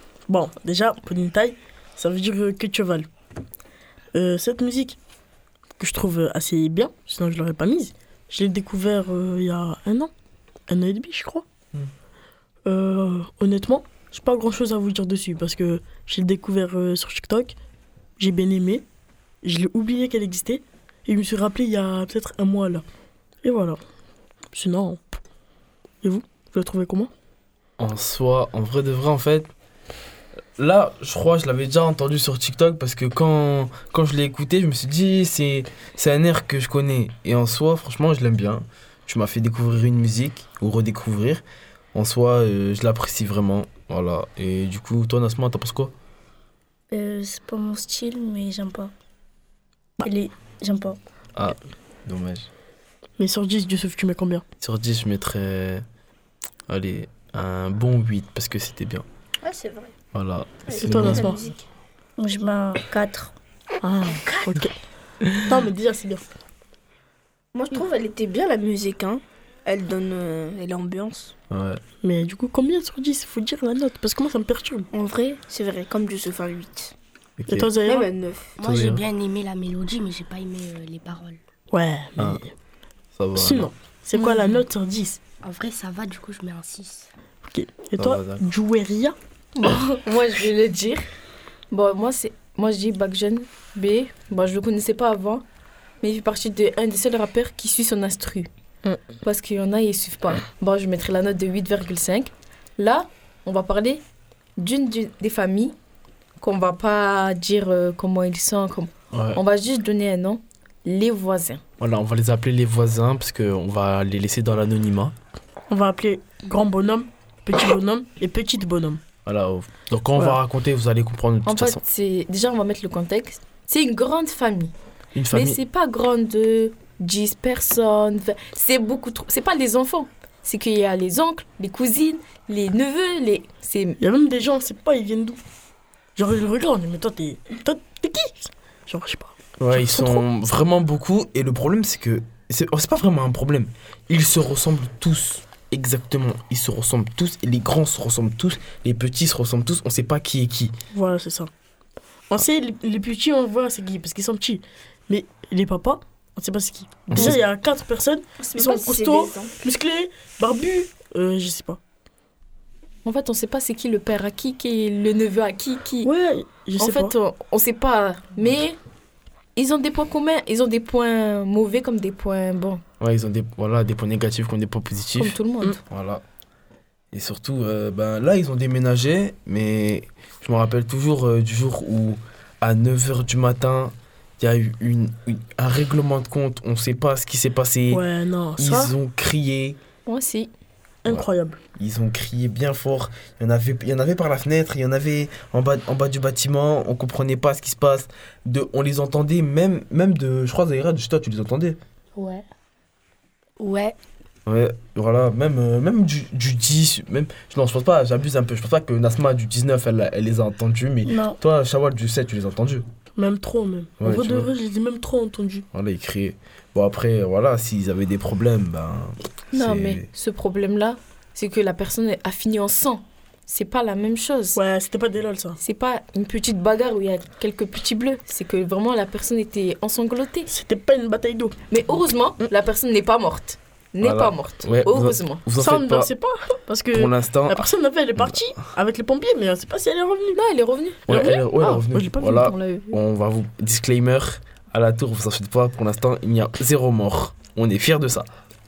Bon, déjà, Ponytail, ça veut dire euh, queue de cheval. Euh, cette musique, que je trouve euh, assez bien, sinon je l'aurais pas mise, je l'ai découvert euh, il y a un an, un an et demi, je crois. Euh, honnêtement, j'ai pas grand chose à vous dire dessus parce que je l'ai découvert euh, sur TikTok, j'ai bien aimé, je l'ai oublié qu'elle existait et je me suis rappelé il y a peut-être un mois là. Et voilà. Sinon, pff. et vous Vous la trouvez comment En soi, en vrai de vrai, en fait. Là, je crois, je l'avais déjà entendu sur TikTok parce que quand, quand je l'ai écouté, je me suis dit, c'est, c'est un air que je connais. Et en soi, franchement, je l'aime bien. Tu m'as fait découvrir une musique ou redécouvrir. En soi, euh, je l'apprécie vraiment. Voilà. Et du coup, toi, Nasma, t'en penses quoi Euh, c'est pas mon style, mais j'aime pas. Elle est... J'aime pas. Ah, Dommage. Mais sur 10, Dieu tu mets combien Sur 10, je mettrais. Allez, un bon 8 parce que c'était bien. Ouais, c'est vrai. Voilà. C'est toi, bon. Nasma. Moi, Je mets un 4. Ah, ok. Non, mais déjà, c'est bien. Moi, je trouve elle était bien la musique, hein. Elle donne euh, l'ambiance. Ouais. Mais du coup, combien sur 10 Faut dire la note, parce que moi, ça me perturbe. En vrai, c'est vrai, comme du sofa 8. ok. Et toi, Zaya Même à 9. Toi, Moi j'ai Léa. bien aimé la mélodie, mais j'ai pas aimé euh, les paroles. Ouais, Mhm. mais Ah, Ça va. sinon, c'est quoi la note sur 10 En vrai, ça va, du coup, je mets un 6. Ok. Et Ça toi, va, d'accord. Joueria Moi, je vais le dire. Bon, moi, c'est, moi je dis Bac Jeune B. Bon, je le connaissais pas avant, mais il fait partie de un des seuls rappeurs qui suit son instru. Mm. Parce qu'il y en a, ils suivent pas. Bon, je mettrai la note de 8,5. Là, on va parler d'une du- des familles qu'on va pas dire euh, comment ils sont. comme- Ouais. On va juste donner un nom les voisins. Voilà, on va les appeler les voisins parce qu'on va les laisser dans l'anonymat. On va appeler grand bonhomme, petit bonhomme et petite bonhomme. Voilà. oh. Donc quand on va Voilà. raconter, vous allez comprendre de En toute fait, façon. c'est déjà, on va mettre le contexte. C'est une grande famille. Une Mais famille. c'est pas grande, de 10 personnes, 20. c'est beaucoup trop. C'est pas les enfants, c'est qu'il y a les oncles, les cousines, les neveux, les. C'est. Il y a même des gens, on sait pas, ils viennent d'où. Genre, ils le regardent, mais toi, t'es toi, t'es qui Genre, je sais pas. Ouais, ils c'est trop sont vraiment beaucoup et le problème c'est que c'est oh, c'est pas vraiment un problème. Ils se ressemblent tous. Exactement, ils se ressemblent tous, et les grands se ressemblent tous, les petits se ressemblent tous, on sait pas qui est qui. Voilà, c'est ça. On sait, les, les petits, on voit c'est qui, parce qu'ils sont petits. Mais les papas, on sait pas c'est qui. On Déjà, sait- il y a 4 personnes, ils sont costauds, musclés, barbus, euh, je sais pas. En fait, on sait pas c'est qui le père à qui, qui est le neveu à qui, qui. Ouais, je en sais pas. fait, on, on sait pas. Mais ils ont des points communs, ils ont des points mauvais comme des points bons, Ouais, ils ont des, voilà, des points négatifs comme des points positifs. comme tout le monde. Mm. Voilà. Et surtout, euh, ben, là, ils ont déménagé, mais je me rappelle toujours euh, du jour où, à 9h du matin, il y a eu une, une- un règlement de compte, on ne sait pas ce qui s'est passé. Ouais, non, ils ça, ont crié, Moi aussi. incroyable. ils ont crié bien fort. Il y en avait, il y en avait par la fenêtre, il y en avait en bas, en bas du bâtiment, on comprenait pas ce qui se passe. De, on les entendait même, même de, je crois, Zahira, de chez toi, tu les entendais. Ouais. Ouais. Ouais, voilà, même, euh, même du, du 10, même, non, je pense pas, j'abuse un peu, je pense pas que Nasma du 19, elle, elle les a entendus, mais Non. toi, Shawal du 7, tu les as entendus. Même trop, même. en Ouais, vrai tu de vois. vrai, je les ai même trop entendus. Voilà, ils criaient. Bon, après, voilà, s'ils avaient des problèmes, ben. Non, c'est- mais ce problème-là, c'est que la personne a fini en sang. C'est pas la même chose. Ouais, c'était pas des lol, ça. C'est pas une petite bagarre où il y a quelques petits bleus. C'est que vraiment la personne était ensanglotée. C'était pas une bataille d'eau. Mais heureusement, la personne n'est pas morte. N'est Voilà. pas morte. Ouais, vous en- heureusement. vous en ça, on ne faites pas. sait pas. Parce que Pour l'instant. la personne avait, elle est partie avec les pompiers, mais on sait pas si elle est revenue. Non, elle est revenue. Ouais, elle, ouais, elle est Ah, revenue. moi, je l'ai pas vu, voilà, on l'a vu. on va vous. Disclaimer, à la tour, vous en faites pas, pour l'instant, il n'y a zéro mort. On est fiers de ça.